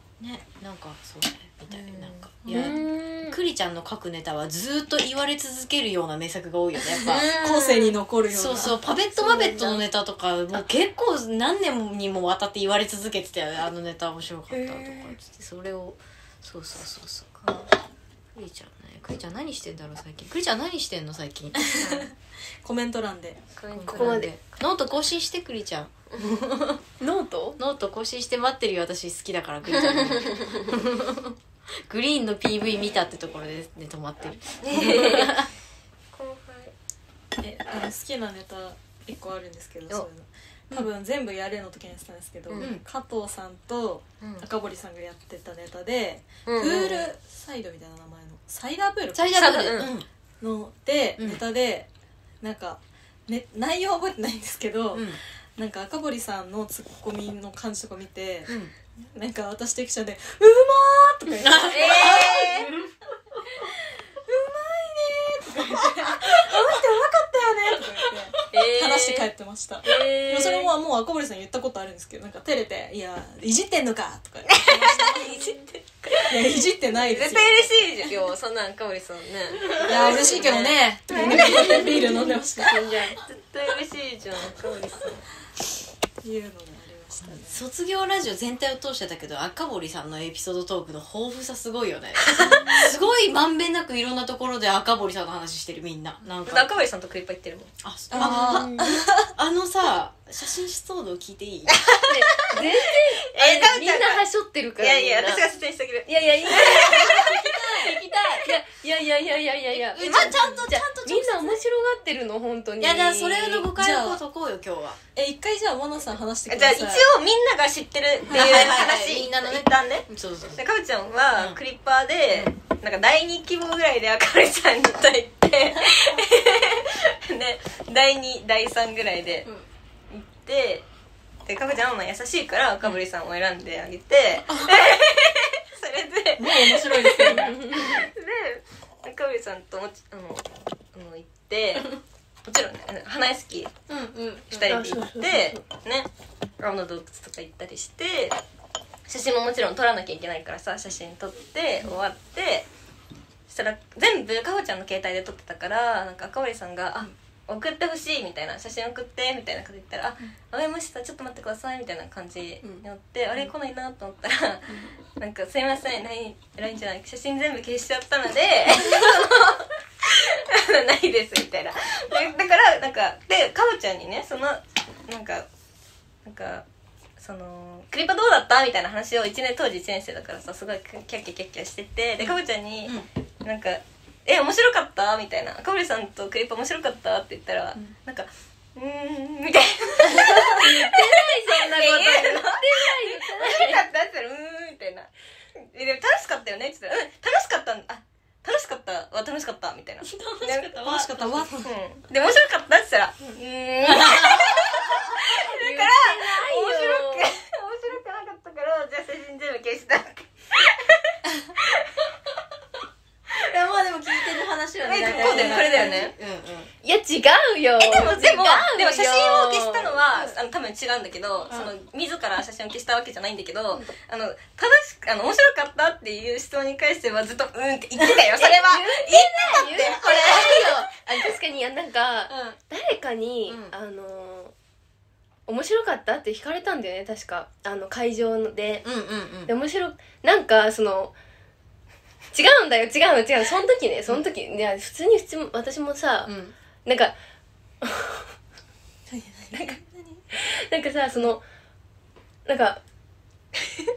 ねなんかそうねみたいうんなんかうんいやうんクリちゃんの書くネタはずっと言われ続けるような名作が多いよねやっ ぱ後世に残るようなそうそうパペットマペットのネタとかもう結構何年にもわたって言われ続けてたよねあのネタ面白かったとかつってそれをそうそうそうそうクリちゃんねクリちゃん何してんだろう最近クリちゃん何してんの最近コメント欄でこここまこまでノート更新してクリちゃんノートノート更新して待ってるよ私好きだからグリーンのグリーンの PV 見たってところで、ね、止まってる後えあの好きなネタ一個あるんですけどおそういうの多分全部やれの時にやってたんですけど、うん加藤さんと輩赤堀さんがやってたネタで、うんプールサイドみたいな名前のサイダープールか最大部そうで、うだねんので、うんネタでなんか、ね、内容は覚えてないんですけど、うんなんか赤堀さんのツッコミの感じとか見て、うんなんか私とゆきちゃんで「うまー!」とか言ってええー「とか言って話して帰ってました、えでもそれももう赤堀さん言ったことあるんですけどなんか照れて「いやいじってんのか」とか言ってました「いやいじってないで絶すよ対嬉しいよそんなんかおりさんねいや嬉しいけどね」とか言ってビール飲んでましたって絶対嬉しいじゃんかおりさんいうのがありましたね卒業ラジオ全体を通してだけど赤堀さんのエピソードトークの豊富さすごいよね すごいまんべんなくいろんなところで赤堀さんの話してるみんななんか赤堀さんとクリパ行ってるもんああああのさ写真しそうの聞いていいえだみんなはしょってるかいらやいやみんな私が説明してあげるいやいやいや聞きたいいやいやいやいやいやいやいやえまあちゃんとちゃんとみんな面白がってるの本当にいやじゃあそれの誤解じゃをあ解こうよ今日はえ一回じゃあモナさん話してくじゃだあさい一応みんなが知ってるっていうはいはいはい話みんなのね一旦ねそうそうそうでかぶちゃんはうんクリッパーでなんか第二希望ぐらいで赤堀さんに と行ってで第二第三ぐらいで行ってでかぶちゃんはまあ優しいから赤堀さんを選んであげて それでもう面白いですよねで赤堀さんともちあのあの行ってもちろんねあの花屋敷うんうん2人で行ってね青の洞窟とか行ったりして写真ももちろん撮らなきゃいけないからさ写真撮って終わってそしたら全部かほちゃんの携帯で撮ってたからなんか赤堀さんが「あ送ってほしい」みたいな「写真送って」みたいなこと言ったら「あわかりましたちょっと待ってください」みたいな感じになって「あれ来ないな」と思ったら「なんかすいません LINE LINE じゃない写真全部消しちゃったので」 ないですみたいなでだからなんかでかおちゃんにねそのなんかなんかそのクリパどうだったみたいな話を1年当時1年生だからさすごいキャッキャキャッキャしててでかおちゃんに、なんか「え面白かった?」みたいな「かおりさんとクリパ面白かった?」って言ったら、なんか「うーん」みたいな。そんなこと言ってないよ。面白かったって言ったら、うーん、みたいな。で、でも楽しかったよねって言ったら、うん、楽しかったんあ、楽しかったは楽しかったみたいな。 楽しかった楽しかったわうん。で、面白かったって言ったら、うーん。だから、面白く、面白くなかったから、じゃあ成人全部消した。 いやまあでも聞いてる話はねえ大こう体だよこれだよねうんうんいや違うよえでもでも違うでよも写真を消したのはあの多分違うんだけど、その自ら写真を消したわけじゃないんだけど、あの正しくあの面白かったっていう質問に関してはずっとうんって言ってたよそれは言 言っててうないよたってこれあ確かにいやなんか、誰かに、うんあの面白かったって聞かれたんだよね確かあの会場のでうんうんうんで面白なんかその違うんだよ違うの違うのその時ねその時、いや普通に普通私もさ、うんなんかなんかさそのなんか